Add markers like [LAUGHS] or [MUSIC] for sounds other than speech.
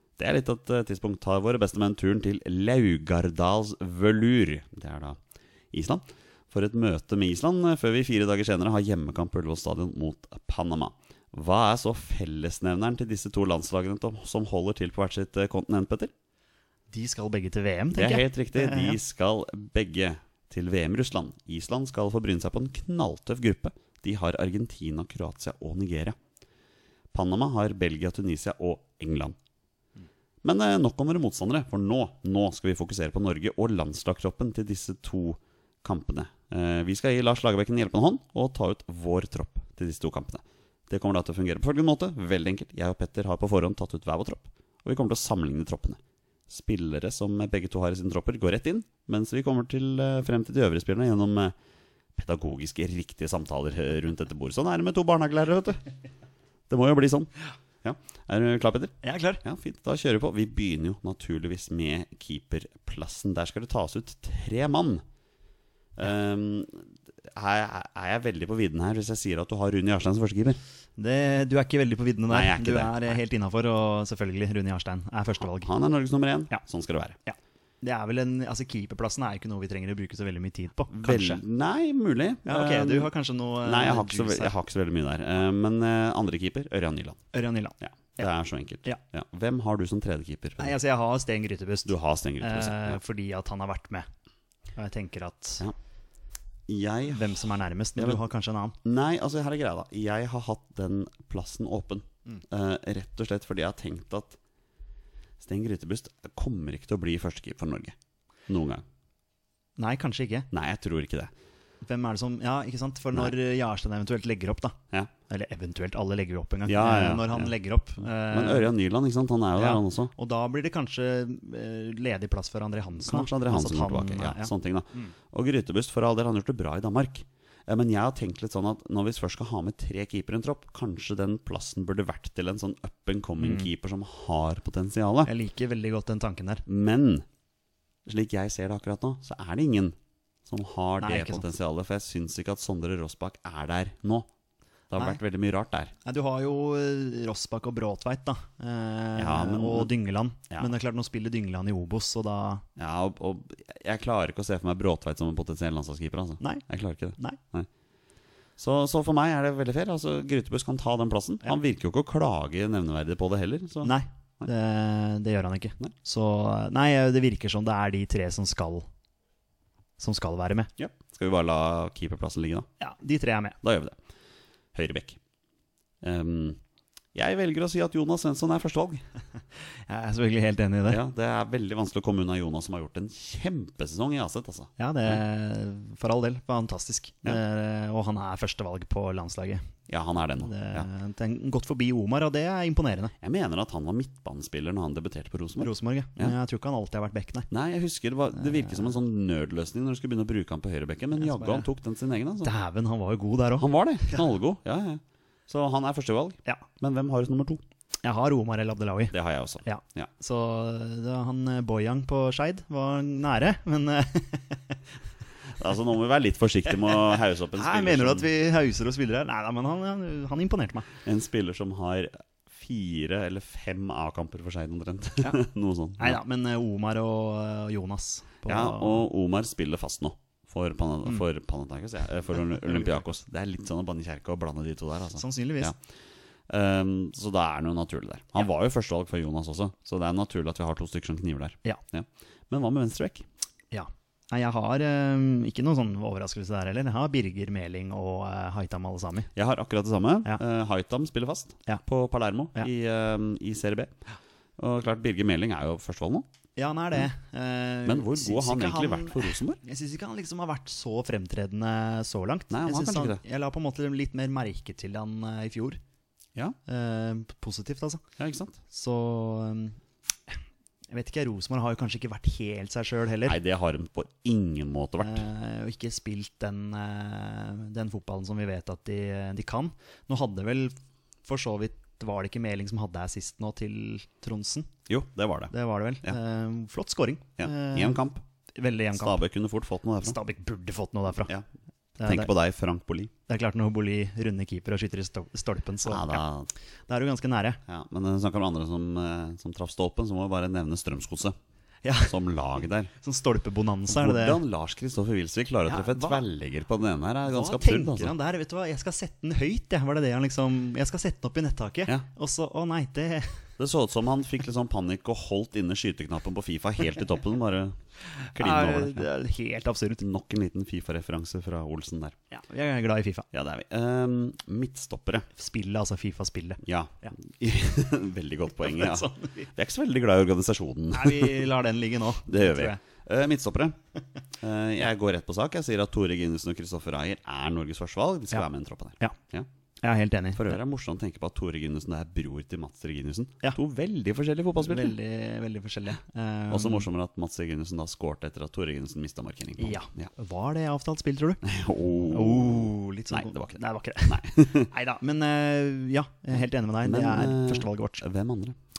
Det er litt av et eh, tidspunkt. Tar våre beste menn turen til Laugardals Vølur. Det er da Island. For et møte med Island eh, før vi fire dager senere har hjemmekamp på Ullevål stadion mot Panama. Hva er så fellesnevneren til disse to landslagene to- som holder til på hvert sitt eh, kontinent, Petter? De skal begge til VM, Det tenker er jeg. helt [LAUGHS] riktig. Ja, ja, ja. De skal begge til VM i Russland. Island skal få bryne seg på en knalltøff gruppe. De har Argentina, Kroatia og Nigeria. Panama har Belgia, Tunisia og England. Men eh, nok om våre motstandere, for nå, nå skal vi fokusere på Norge og landslagstroppen til disse to kampene. Eh, Vi skal gi Lars Lagerbäck en hjelpende hånd og ta ut vår tropp til disse to kampene. Det kommer da til å fungere på følgende måte. Veldig enkelt. Jeg og Petter har på forhånd tatt ut hver vår tropp, og vi kommer til å sammenligne troppene. Spillere som begge to har i sine tropper, går rett inn, mens vi kommer til, eh, frem til de øvrige spillerne gjennom eh, pedagogisk riktige samtaler eh, rundt dette bordet. Sånn er det med to barnehagelærere, vet du. Det må jo bli sånn. Ja. Er du klar, Petter? Jeg er klar. Ja, fint. Da kjører vi på. Vi begynner jo naturligvis med keeperplassen. Der skal det tas ut tre mann. Ehm, her er jeg veldig på vidden her hvis jeg sier at du har Rune Jarstein som førstekeeper. Det, du er ikke veldig på viddene der. Nei, jeg er ikke du det. er eh, helt innafor, og selvfølgelig Rune Jarstein er førstevalg. Han er Norges nummer én. Ja. Sånn skal det være. Ja. Det er vel en, altså Keeperplassen er jo ikke noe vi trenger å bruke så veldig mye tid på. Kanskje. Vel, nei, mulig. Ja, ok, Du har kanskje noe Ehm, eh, Nei, jeg har, ikke så, juice ve- her. jeg har ikke så veldig mye der. Ehm, men eh, andre keeper, Ørjan Nyland. Ørjan Nyland. Ja, det er så enkelt. Ja. Hvem har du som tredjekeeper? Nei, altså, jeg har Sten Grytebust Du har Stenger Uthus. eh, ja. fordi at han har vært med. Og jeg tenker at Ja. Jeg hvem som er nærmest, Ja, men men- du har kanskje en annen. Nei, altså her er greia da Jeg har hatt den plassen åpen Mm. Eh, Rett og slett fordi jeg har tenkt at Sten Grytebust kommer ikke til å bli førstekeeper for Norge Noen gang Nei, kanskje ikke. Nei, jeg tror ikke det Hvem er det som Ja, ikke sant? For når eh, Jarstein eventuelt legger opp, da. ja. Eller eventuelt, alle legger jo opp en gang. Ja, ja, Eh, Når han ja. legger opp. Men eh, Ørjan Nyland, ikke sant? Han er jo der ja. han også Og da blir det kanskje eh, ledig plass for André Hansen. da. Kanskje Altså André Hansen at går han- tilbake. Ja, sånn. ja. Mm. Sånne ting da Og Grytebust, for all del, han har gjort det bra i Danmark. Eh, Men jeg har tenkt litt sånn at når vi først skal ha med tre keepere i en tropp, kanskje den plassen burde vært til en sånn up and coming keeper som har potensial. Mm. Jeg liker veldig godt den tanken der. Men slik jeg ser det akkurat nå, så er det ingen som har Nei, det ikke sant. potensialet. For jeg syns ikke at Sondre Rossbakk er der nå. Det har Nei. vært veldig mye rart der. Nei, du har jo eh, Rossbakk og Bråtveit, da. Eh, Ja, men- og Dyngeland. Ja. Men det er klart, nå spiller Dyngeland i Obos, så da Ja, og, og jeg klarer ikke å se for meg Bråtveit som en potensiell landslagskeeper. Altså. Nei. Jeg klarer ikke det. Nei. Så, så for meg er det veldig fair. Altså, Grytebuss kan ta den plassen. Han virker jo ikke å klage nevneverdig på det heller. Så. Nei, det, det gjør han ikke. Sånn. Nei. Så nei, det virker som det er de tre som skal Som skal være med. Ja. Skal vi bare la keeperplassen ligge, da? Ja, de tre er med. Da gjør vi det. Høyrebekk. Ehm, jeg velger å si at Jonas Svensson er førstevalg. Jeg er selvfølgelig helt enig i det. Ja, det er veldig vanskelig å komme unna Jonas, som har gjort en kjempesesong i Aset. Altså. Ja, det er for all del fantastisk. Ja. Det er- og han er førstevalg på landslaget. Ja, han er det nå. Det, Ja. den- Eh, Gått forbi Omar, og det er imponerende. Jeg mener at han var midtbanespiller når han debuterte på Rosenborg. Rosenborg, ja. Men jeg tror ikke han alltid har vært back, nei. Nei, jeg husker det, var, det virket som en sånn nerdløsning når du skulle begynne å bruke han på høyrebekken, men jaggu han tok den sin egen. Altså. Dæven, han var jo god der òg. Han var det. Knallgod. Ja, ja. Så han er førstevalg. Ja. Men hvem har et nummer to? Jeg har Omar El Abdelawi. Det har jeg også. Ja. Ja. Så da han eh, Boyang på Skeid var nære, men eh, [LAUGHS] Altså, nå må vi være litt forsiktige med å hause [LAUGHS] opp en Nei, spiller, sånn- Mener du som, at vi hauser og spiller her? Nei, nei men han, han- han imponerte meg. en spiller som har fire eller fem A-kamper for Skeid, omtrent. [LAUGHS] Noe sånt. Nei da, men eh, Omar og eh, Jonas på Ja, og Omar spiller fast nå. For, Pana for Panathinaikos, Mm. ja. eh, For Oly- Olympiakos. Det er litt sånn å banne i kjerka og blande de to der, altså. Sannsynligvis. Ja. Um, så da er det noe naturlig der. Han var jo førstevalg for Jonas også, så det er naturlig at vi har to stykker som kniver der. Ja. Men hva med venstrebekk? Ja. Nei, jeg har eh, ikke noen sånn overraskelse der heller. Jeg har Birger Meling og eh, Haitam Alesami. Jeg har akkurat det samme. Ja. Eh, Haitam spiller fast Ja. på Palermo Ja. i, um, i Serie B. Og klart, Birger Meling er jo førstevalg nå. Ja, han er det. Eh, Mm. Men hvor god syns har han ikke egentlig vært for Rosenborg? Jeg syns ikke han liksom har vært så fremtredende så langt. Nei, han jeg, har synes kanskje ikke jeg la på en måte liksom litt mer merke til han eh, i fjor. Ja, Eh, positivt, altså. ja ikke sant? Så eh, Jeg vet ikke, Rosenborg har jo kanskje ikke vært helt seg sjøl heller. Nei, det har de på ingen måte vært. Eh, og ikke spilt den, eh, den fotballen som vi vet at de, de kan. Nå hadde vel for så vidt var det ikke Meling som hadde assist nå til Tronsen? Jo, det var det. Det var det vel. Eh, flott scoring. Ja. Eh, Jevn kamp. veldig jevn kamp. Stabæk kunne fort fått noe derfra. Stabæk burde fått noe derfra. Ja. Det er- Tenk det, på deg, Frank Boli. det er klart når Boli runder keeper og skyter i stol- stolpen, så Ja, ja, da, da er du ganske nære. ja. Men når vi snakker om andre som, eh, som traff stolpen, så må vi bare nevne Strømsgodset Ja, som lag [LAUGHS] der. Sånn stolpebonanza, er det det? Hvordan Lars Kristoffer Wilsvik klarer å Ja, treffe hva- tverrlegger på den ene her, er Hva ganske absurd. tenker Altså. han der? Vet du hva, jeg skal sette den høyt, jeg. Var det det han liksom Jeg skal sette den opp i nettaket, Ja. og så Å nei, det Det så ut som han fikk litt sånn panikk og holdt inne skyteknappen på Fifa helt i toppen. Bare [LAUGHS] kline er, over det det. er helt absurd. Ja. Nok en liten Fifa-referanse fra Olsen der. Ja, jeg er glad i Fifa. Ja, det er vi. Ehm, midtstoppere. Spillet, altså Fifa-spillet. [LAUGHS] Ja. Ja. Sånn. veldig godt poeng. [LAUGHS] Ja. Vi er ikke så veldig glad i organisasjonen. Nei, vi lar den ligge nå. Det gjør vi. tror jeg. Eh, midtstoppere. [LAUGHS] Eh, jeg går rett på sak. Jeg sier at Tore Ginnesen og Kristoffer Ayer er Norges førstevalg. De skal Ja. være med i den troppen her. Ja. Ja. Jeg er helt enig. For øvrig er det morsomt å tenke på at Tore Ginussen er bror til Mats Reginussen. Ja. To veldig forskjellige fotballspillere. Veldig, veldig forskjellige. Eh, Også morsommere at Mats Reginussen da skårte etter at Tore Ginussen mista markering. på han. Eh, Ja. Var det avtalt spill, tror du? Åh. Oh, litt Nei, [LAUGHS] det var ikke det. Nei, det var ikke det. Neida, Men eh, ja, jeg er helt enig med deg. det er eh, førstevalget vårt. Hvem andre?